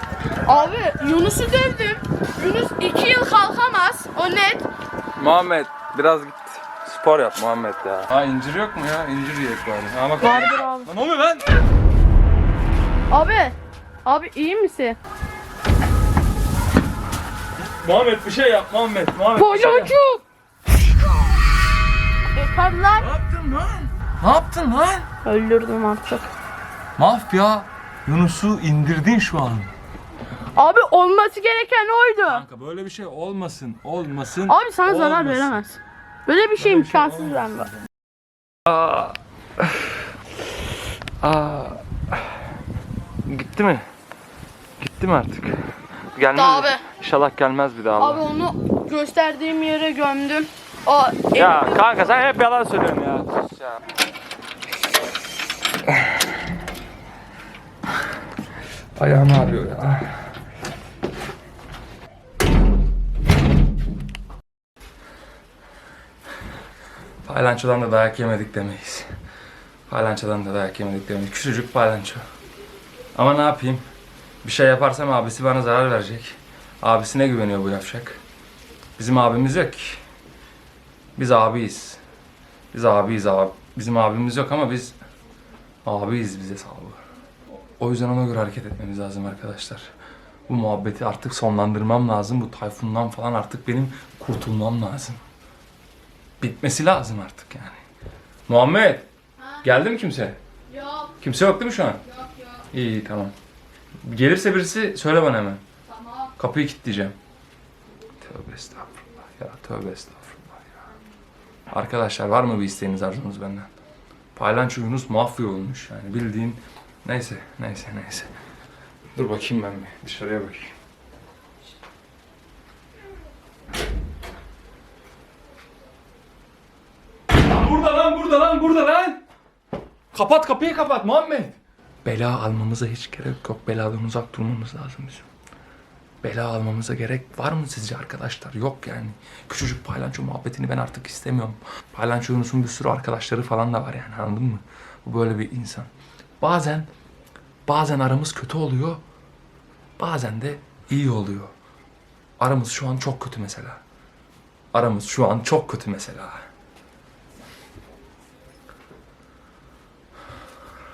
Abi Yunus'u dövdüm. Yunus iki yıl kalkamaz. O net. Muhammed biraz git spor yap Muhammed ya. Ha incir yok mu ya? İncir yiyek bari. Ha bak. Vardır abi. Lan ne oluyor lan? Abi. Abi iyi misin? Muhammed bir şey yap Muhammed. Muhammed bir şey yap. Lan. Ne yaptın lan? Ne yaptın lan? Öldürdüm artık. Mafya Yunus'u indirdin şu an. Abi olması gereken oydu. Kanka böyle bir şey olmasın. Olmasın. Abi sana zarar olmasın. veremez. Böyle bir şey imkansız bende. Aa. Gitti mi? Gitti mi artık? Gelmez. Abi. İnşallah gelmez bir daha. Allah. Abi onu gösterdiğim yere gömdüm. O Ya kanka sen hep yalan söylüyorsun ya. Sus ya. Ayağım ağrıyor ya. Paylançodan da dayak yemedik demeyiz. Paylançodan da dayak yemedik demeyiz. Küçücük paylanço. Ama ne yapayım? Bir şey yaparsam abisi bana zarar verecek. Abisine güveniyor bu yavşak. Bizim abimiz yok ki. Biz abiyiz. Biz abiyiz abi. Bizim abimiz yok ama biz abiyiz bize sağlığı. O yüzden ona göre hareket etmemiz lazım arkadaşlar. Bu muhabbeti artık sonlandırmam lazım. Bu tayfundan falan artık benim kurtulmam lazım. Bitmesi lazım artık yani. Muhammed! Geldi mi kimse? Yok Kimse yok değil mi şu an? yok yok. İyi iyi tamam. Gelirse birisi söyle bana hemen. Tamam. Kapıyı kilitleyeceğim. Tövbe estağfurullah ya. Tövbe estağfurullah ya. Arkadaşlar var mı bir isteğiniz arzunuz benden? Paylanço Yunus mafya olmuş yani bildiğin. Neyse neyse neyse. Dur bakayım ben bir dışarıya bakayım. Lan. Kapat kapıyı kapat Muhammed. Bela almamıza hiç gerek yok. Beladan uzak durmamız lazım bizim. Bela almamıza gerek var mı sizce arkadaşlar? Yok yani. Küçücük paylanço muhabbetini ben artık istemiyorum. Paylanço Yunus'un bir sürü arkadaşları falan da var yani anladın mı? Bu böyle bir insan. Bazen bazen aramız kötü oluyor. Bazen de iyi oluyor. Aramız şu an çok kötü mesela. Aramız şu an çok kötü mesela.